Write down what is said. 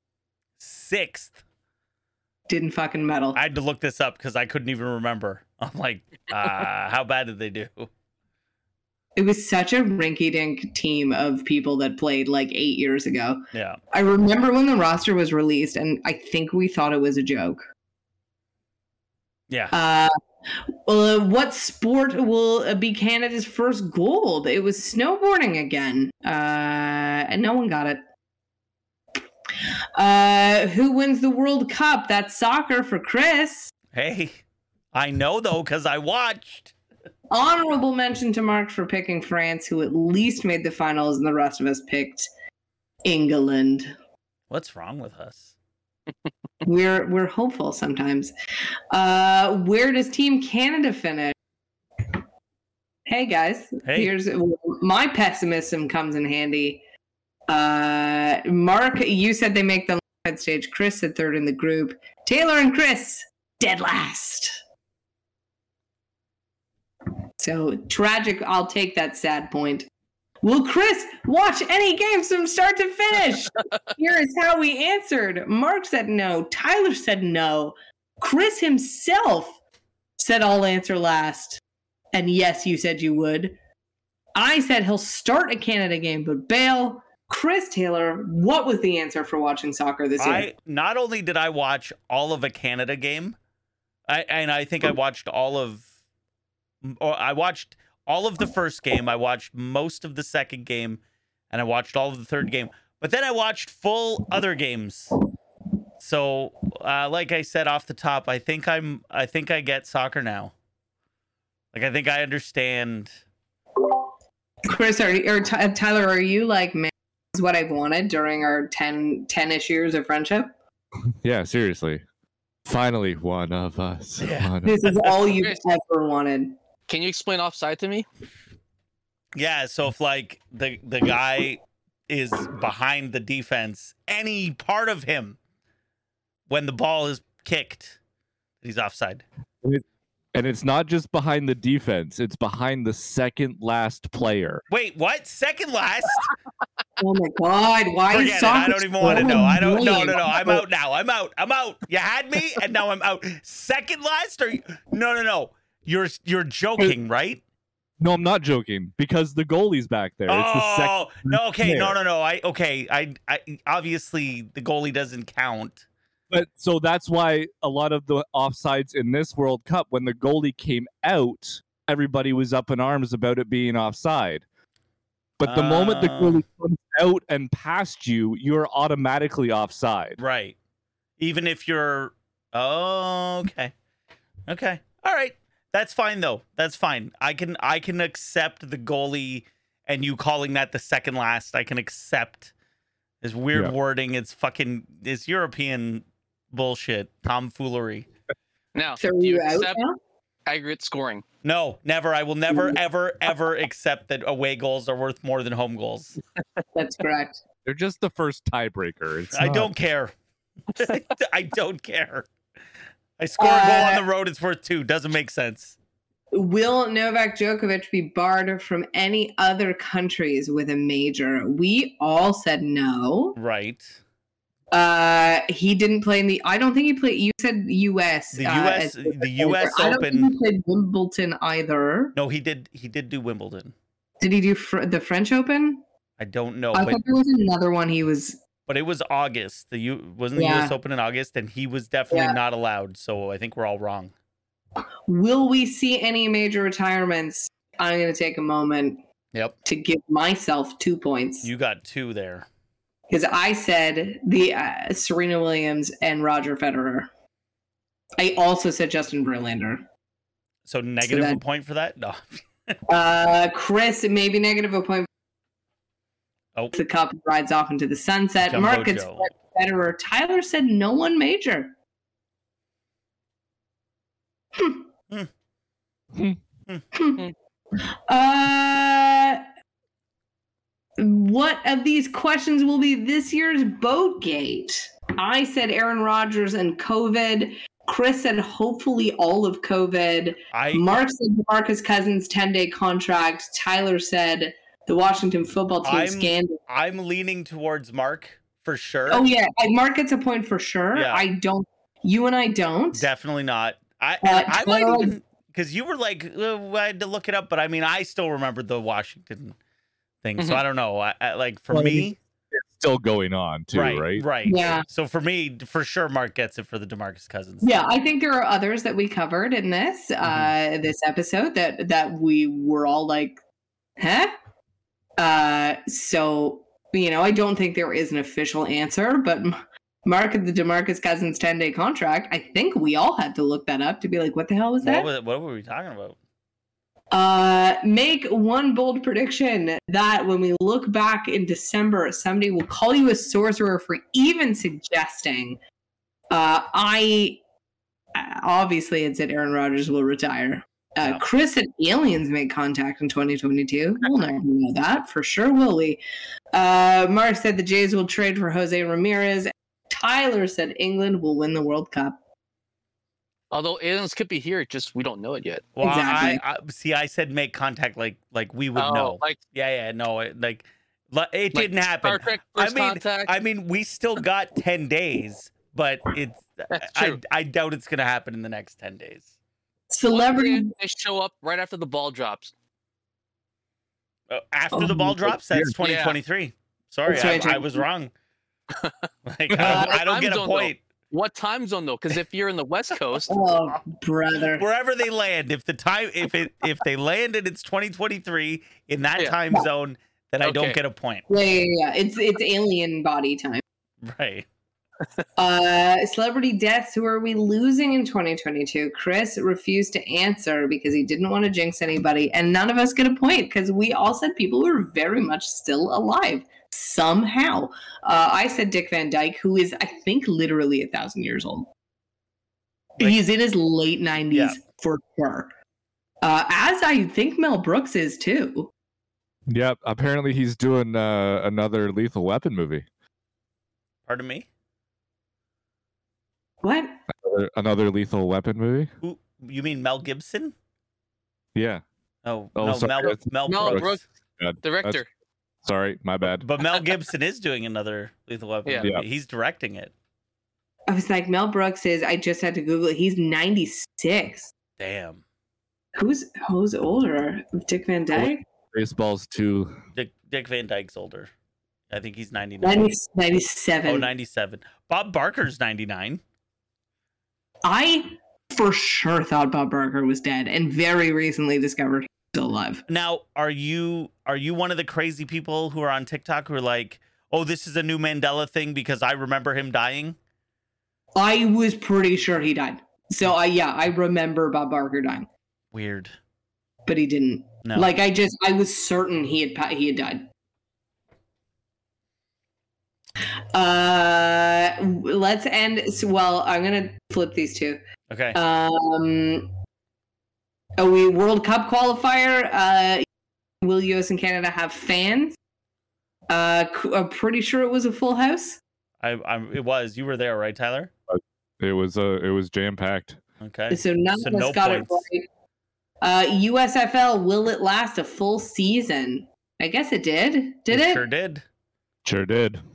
Sixth. Didn't fucking medal. I had to look this up because I couldn't even remember. I'm like, uh, how bad did they do? it was such a rinky-dink team of people that played like eight years ago. Yeah. I remember when the roster was released, and I think we thought it was a joke. Yeah. Uh, uh, what sport will uh, be Canada's first gold? It was snowboarding again, uh, and no one got it. Uh, who wins the World Cup? That's soccer for Chris. Hey, I know though because I watched. Honorable mention to Mark for picking France, who at least made the finals, and the rest of us picked England. What's wrong with us? we're we're hopeful sometimes. Uh, where does Team Canada finish? Hey guys, Hey. here's my pessimism comes in handy. Uh, Mark, you said they make the head stage. Chris said third in the group. Taylor and Chris dead last. So tragic. I'll take that sad point. Will Chris watch any games from start to finish? Here is how we answered. Mark said no. Tyler said no. Chris himself said I'll answer last. And yes, you said you would. I said he'll start a Canada game, but bail. Chris Taylor, what was the answer for watching soccer this year? I not only did I watch all of a Canada game, I and I think I watched all of, or I watched all of the first game. I watched most of the second game, and I watched all of the third game. But then I watched full other games. So, uh, like I said off the top, I think I'm. I think I get soccer now. Like I think I understand. Chris, are, or Ty uh, Tyler, are you like, man, this is what I've wanted during our 10 10-ish years of friendship? Yeah, seriously. Finally, one of us. Yeah. One of- This is all you've Chris. ever wanted. Can you explain offside to me? Yeah, so if like the the guy is behind the defense, any part of him when the ball is kicked, he's offside. And it's not just behind the defense, it's behind the second last player. Wait, what? Second last? Oh my god, why Forget is it. soccer I don't even want to know. I don't. No, annoying? no, no. I'm out now. I'm out. I'm out. You had me, and now I'm out. Second last, or you- no, no, no. You're you're joking, right? No, I'm not joking because the goalie's back there. It's the second. Oh no. Okay. No, no, player. no. I okay. I I obviously the goalie doesn't count. But so that's why a lot of the offsides in this World Cup, when the goalie came out, everybody was up in arms about it being offside. But the moment the Ah. goalie comes out and past you, you're automatically offside. Right. Even if you're oh, okay. Okay. All right. That's fine though. That's fine. I can I can accept the goalie and you calling that the second last. I can accept this weird Yeah. wording. It's fucking it's European bullshit, tomfoolery. Now, So do are you you out accept now? aggregate scoring? No, never. I will never, ever, ever accept that away goals are worth more than home goals. That's correct. They're just the first tiebreaker. It's I not- don't care. I don't care. I score a goal on Uh, the road, it's worth two. Doesn't make sense. Will Novak Djokovic be barred from any other countries with a major? We all said no. Right. Uh, he didn't play in the. I don't think he played. You said U.S. The uh, US as- the US I don't think he Open. played Wimbledon either. No, he did he did do Wimbledon. Did he do fr- the French Open? I don't know, I but thought there was another one he was. but it was August. The U wasn't the Yeah. US Open in August and he was definitely not allowed, so I think we're all wrong. Will we see any major retirements? I'm going to take a moment Yep. to give myself two points. You got two there. because I said the uh, Serena Williams and Roger Federer. I also said Justin Verlander. So negative a that- point for that? No. Uh, Chris, maybe negative a point. Oh. The cup rides off into the sunset. Jumbo Markets Joe. said Federer. Tyler said no one major. Hmm. Hmm. Hmm. Hmm. Uh, what of these questions will be this year's boat gate? I said Aaron Rodgers and COVID. Chris said hopefully all of COVID. I Mark said Marcus Cousins 10 day contract. Tyler said the Washington football team I'm- scandal. I'm leaning towards Mark for sure. Oh, yeah. I- Mark gets a point for sure. Yeah. I don't. You and I don't. Definitely not. Uh, I I might Tyler- even because you were like "Oh, I had to look it up, but I mean I still remembered the Washington thing, Mhm. so Mm-hmm. I don't know. I, I, like for Well, me, you- It's still going on, too, right? right? Yeah. So for me, for sure, Mark gets it for the Demarcus Cousins. Yeah, I think there are others that we covered in this uh, Mm-hmm. this episode that that we were all like, huh? Uh, so you know, I don't think there is an official answer, but M- Mark the Demarcus Cousins ten day contract. I think we all had to look that up to be like, what the hell was What, that? was, what were we talking about? uh, make one bold prediction that when we look back in December, somebody will call you a sorcerer for even suggesting. Uh, I I- obviously had said Aaron Rodgers will retire. Uh, Yeah. Chris and aliens made contact in 2022. We'll never know that for sure, will we? Uh, Mark said the Jays will trade for Jose Ramirez. Tyler said England will win the World Cup. Although aliens could be here, just we don't know it yet. Well, Exactly. I, I see. I said make contact, like like we would Oh, know. like yeah, yeah, no, it, like li- it Like didn't happen. Star Trek I first mean, contact. I mean, we still got ten days, but it's That's I, true. I doubt it's gonna happen in the next ten days. Celebrity They show up right after the ball drops. Uh, after Oh, the ball drops, that's yeah. 2023. Sorry, That's I, right, I right. was wrong. Like I don't, Uh, I don't I'm get a zoned out. point. What time zone though? Because if you're in the West Coast, Oh, brother. Wherever they land, if the time if it if they land and it's 2023 in that Yeah. time zone, then I don't Okay. get a point. Yeah, yeah, yeah. It's it's alien body time. Right. Uh celebrity deaths who are we losing in 2022? Chris refused to answer because he didn't want to jinx anybody and none of us get a point cuz we all said people who are very much still alive somehow. Uh I said Dick Van Dyke who is I think literally a 1000 years old. Like- He's in his late 90s Yeah. for sure. Uh as I think Mel Brooks is too. Yep. Apparently, he's doing uh, another Lethal Weapon movie, Pardon me. What? another Uh, Lethal Weapon movie. Who You mean Mel Gibson? Yeah. Oh, Oh, no, sorry, Mel, that's- Mel, Mel Brooks. Brooks. God, Director. Sorry, my bad. But Mel Gibson is doing another Lethal Weapon. Yeah. movie. Yeah. He's directing it. I was like, Mel Brooks is. I just had to Google it. He's 96. Damn. Who's who's older? Dick Oh, Van Dyke? Baseballs too. Dick, Dick Van Dyke's older. I think he's 99. 90, Oh, 97. 97. Bob Barker's 99. I for sure thought Bob Barker was dead and very recently discovered he's still alive. Now, are you are you one of the crazy people who are on TikTok who are like, "Oh, this is a new Mandela thing because I remember him dying"? I was pretty sure he died. So I yeah, I remember Bob Barker dying, Weird. but he didn't. No. Like I just I was certain he had pa- he had died. Uh w- let's end so, well, I'm going to flip these two. okay. uh, Um, are we World Cup qualifier? Uh, will U.S. and Canada have fans? Uh, c- I'm pretty sure it was a full house. I, I it was you were there, right, Tyler? It was uh, it was jam packed. Okay. So none So of us no got points. it right. Uh, USFL will it last a full season? I guess it did. Did it? Sure did. Sure did.